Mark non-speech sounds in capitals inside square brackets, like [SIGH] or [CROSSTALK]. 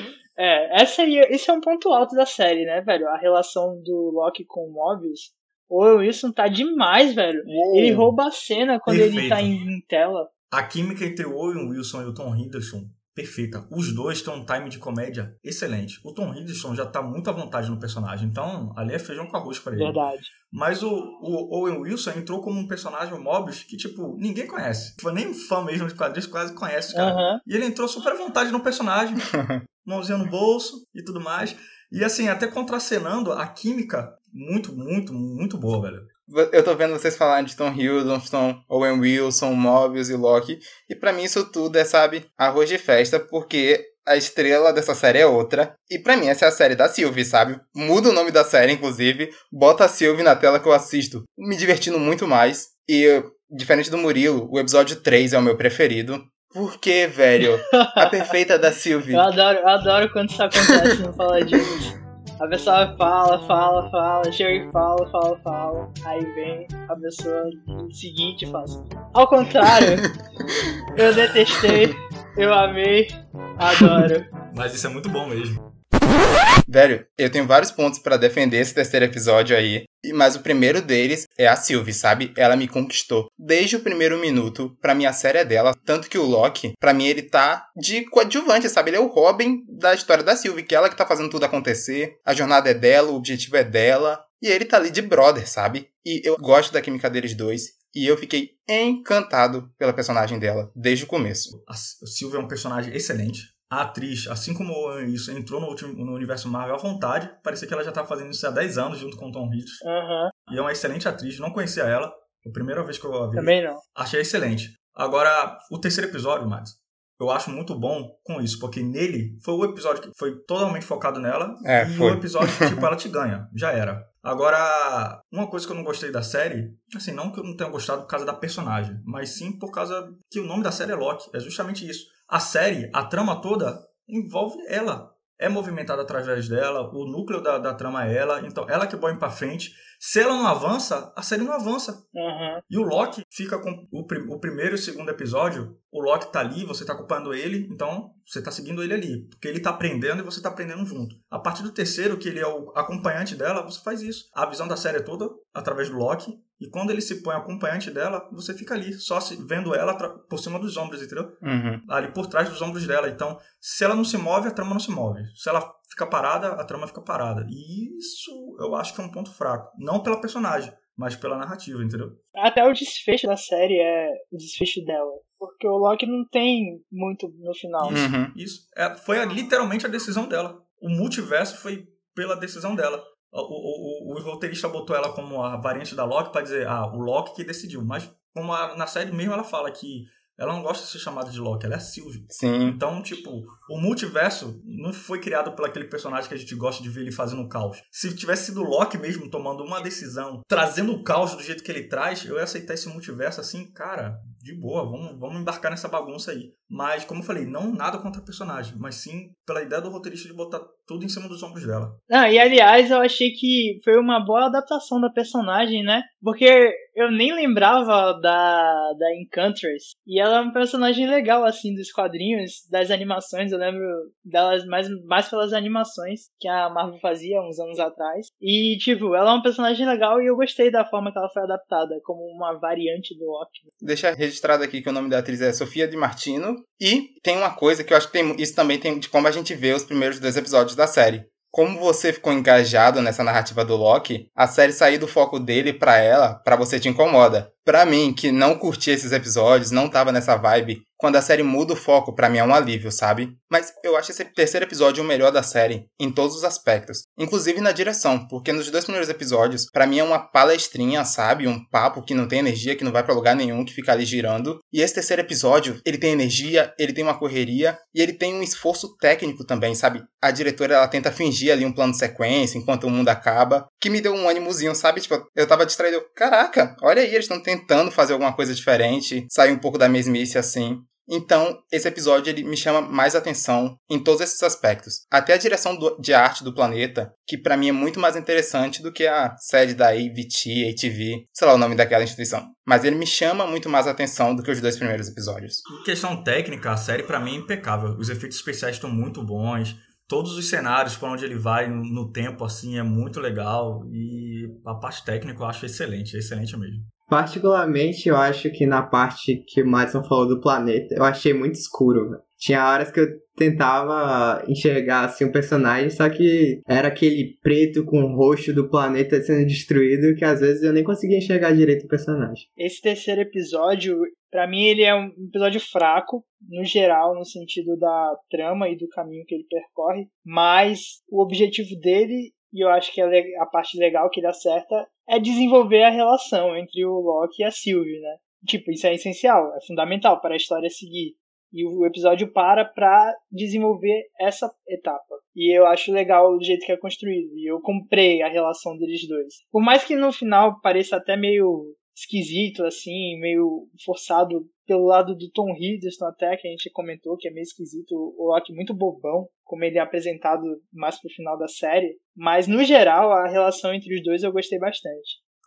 é, essa aí, esse é um ponto alto da série, né, velho? A relação do Loki com o Mobius. O Wilson tá demais, velho. Uou. Ele rouba a cena quando Perfeito. ele tá em, em tela. A química entre o Owen Wilson e o Tom Hiddleston, perfeita. Os dois têm um time de comédia excelente. O Tom Hiddleston já tá muito à vontade no personagem, então ali é feijão com arroz pra ele. Verdade. Mas o, o Owen Wilson entrou como um personagem Mobius que, tipo, ninguém conhece. Tipo, nem um fã mesmo de quadrinhos quase conhece o cara. Uhum. E ele entrou super à vontade no personagem, [LAUGHS] mãozinha no bolso e tudo mais. E assim, até contracenando a química, muito, muito, muito boa, velho. Eu tô vendo vocês falarem de Tom Hiddleston, Owen Wilson, Mobius e Loki. E para mim isso tudo é, sabe, arroz de festa, porque a estrela dessa série é outra. E para mim essa é a série da Sylvie, sabe? Muda o nome da série, inclusive. Bota a Sylvie na tela que eu assisto. Me divertindo muito mais. E, diferente do Murilo, o episódio 3 é o meu preferido. Por que, velho? A [LAUGHS] perfeita da Sylvie. Eu adoro, eu adoro quando isso acontece no Fala Disso. A pessoa fala, fala, fala, chega e fala, fala, fala. Aí vem a pessoa seguinte e fala assim. Ao contrário, [LAUGHS] eu detestei, eu amei, adoro. Mas isso é muito bom mesmo. Velho, eu tenho vários pontos para defender esse terceiro episódio aí. Mas o primeiro deles é a Sylvie, sabe? Ela me conquistou. Desde o primeiro minuto, pra mim a série é dela. Tanto que o Loki, pra mim ele tá de coadjuvante, sabe? Ele é o Robin da história da Sylvie, que é ela que tá fazendo tudo acontecer. A jornada é dela, o objetivo é dela. E ele tá ali de brother, sabe? E eu gosto da química deles dois. E eu fiquei encantado pela personagem dela, desde o começo. A Sylvie é um personagem excelente. A atriz, assim como isso, entrou no, último, no universo Marvel à vontade. Parecia que ela já estava fazendo isso há 10 anos junto com o Tom Hiddleston. Aham. E é uma excelente atriz, não conhecia ela. Foi a primeira vez que eu a vi. Também não. Achei excelente. Agora, o terceiro episódio, Mads, eu acho muito bom com isso, porque nele foi o episódio que foi totalmente focado nela. É, e foi. o episódio que, tipo, [LAUGHS] ela te ganha. Já era. Agora, uma coisa que eu não gostei da série, assim, não que eu não tenha gostado por causa da personagem, mas sim por causa que o nome da série é Loki. É justamente isso. A série, a trama toda, envolve ela. É movimentada através dela, o núcleo da, da trama é ela, então ela que põe pra frente. Se ela não avança, a série não avança. Aham. E o Loki fica com o, prim- o primeiro e o segundo episódio. O Loki tá ali, você tá acompanhando ele, então você tá seguindo ele ali. Porque ele tá aprendendo e você tá aprendendo junto. A partir do terceiro, que ele é o acompanhante dela, você faz isso. A visão da série é toda através do Loki. E quando ele se põe acompanhante dela, você fica ali, só se vendo ela por cima dos ombros, entendeu? Uhum. Ali por trás dos ombros dela. Então, se ela não se move, a trama não se move. Se ela fica parada, a trama fica parada. E isso eu acho que é um ponto fraco. Não pela personagem, mas pela narrativa, entendeu? Até o desfecho da série é o desfecho dela. Porque o Loki não tem muito no final. Isso. Uhum. Isso. É, foi a- literalmente a decisão dela. O multiverso foi pela decisão dela. O, o, o, o roteirista botou ela como a variante da Loki pra dizer, ah, o Loki que decidiu. Mas como a- na série mesmo ela fala que ela não gosta de ser chamada de Loki, ela é a Sylvie. Sim. Então, tipo, o multiverso não foi criado por aquele personagem que a gente gosta de ver ele fazendo caos. Se tivesse sido Loki mesmo tomando uma decisão, trazendo o caos do jeito que ele traz, eu ia aceitar esse multiverso assim, cara, de boa, vamos, vamos embarcar nessa bagunça aí. Mas, como eu falei, não nada contra a personagem, mas sim pela ideia do roteirista de botar tudo em cima dos ombros dela. Ah, e aliás, eu achei que foi uma boa adaptação da personagem, né? Porque eu nem lembrava da, da Encantress. E ela é um personagem legal, assim, dos quadrinhos, das animações. Eu lembro delas mais, mais pelas animações que a Marvel fazia uns anos atrás. E, tipo, ela é um personagem legal e eu gostei da forma que ela foi adaptada, como uma variante do Loki. Deixa registrado aqui que o nome da atriz é Sofia Di Martino. E tem uma coisa que eu acho que tem, isso também tem de como a gente vê os primeiros dois episódios da série. Como você ficou engajado nessa narrativa do Loki, a série sair do foco dele pra ela, pra você te incomoda. Pra mim, que não curti esses episódios, não tava nessa vibe, quando a série muda o foco, pra mim é um alívio, sabe? Mas eu acho esse terceiro episódio o melhor da série, em todos os aspectos. Inclusive na direção, porque nos dois primeiros episódios, pra mim é uma palestrinha, sabe? Um papo que não tem energia, que não vai pra lugar nenhum, que fica ali girando. E esse terceiro episódio, ele tem energia, ele tem uma correria, e ele tem um esforço técnico também, sabe? A diretora, ela tenta fingir ali um plano de sequência, enquanto o mundo acaba, que me deu um ânimozinho, sabe? Tipo, eu tava distraído, caraca, olha aí, eles estão tentando fazer alguma coisa diferente, sair um pouco da mesmice assim. Então, esse episódio ele me chama mais atenção em todos esses aspectos. Até a direção do- de arte do planeta, que pra mim é muito mais interessante do que a série da AVT, ATV, sei lá o nome daquela instituição. Mas ele me chama muito mais atenção do que os dois primeiros episódios. Em questão técnica, a série pra mim é impecável. Os efeitos especiais estão muito bons. Todos os cenários por onde ele vai no tempo assim é muito legal e a parte técnica eu acho excelente, excelente mesmo. Particularmente, eu acho que na parte que o Madison falou do planeta, eu achei muito escuro. Tinha horas que eu tentava enxergar assim um personagem, só que era aquele preto com o rosto do planeta sendo destruído que às vezes eu nem conseguia enxergar direito o personagem. Esse terceiro episódio, pra mim, ele é um episódio fraco, no geral, no sentido da trama e do caminho que ele percorre, mas o objetivo dele, e eu acho que é a parte legal que ele acerta, é desenvolver a relação entre o Loki e a Sylvie, né? Tipo, isso é essencial, é fundamental para a história seguir. E o episódio para pra desenvolver essa etapa. E eu acho legal do jeito que é construído. E eu comprei a relação deles dois. Por mais que no final pareça até meio esquisito, assim, meio forçado pelo lado do Tom Hiddleston até, que a gente comentou, que é meio esquisito, o Loki muito bobão, como ele é apresentado mais pro final da série. Mas, no geral, a relação entre os dois eu gostei bastante.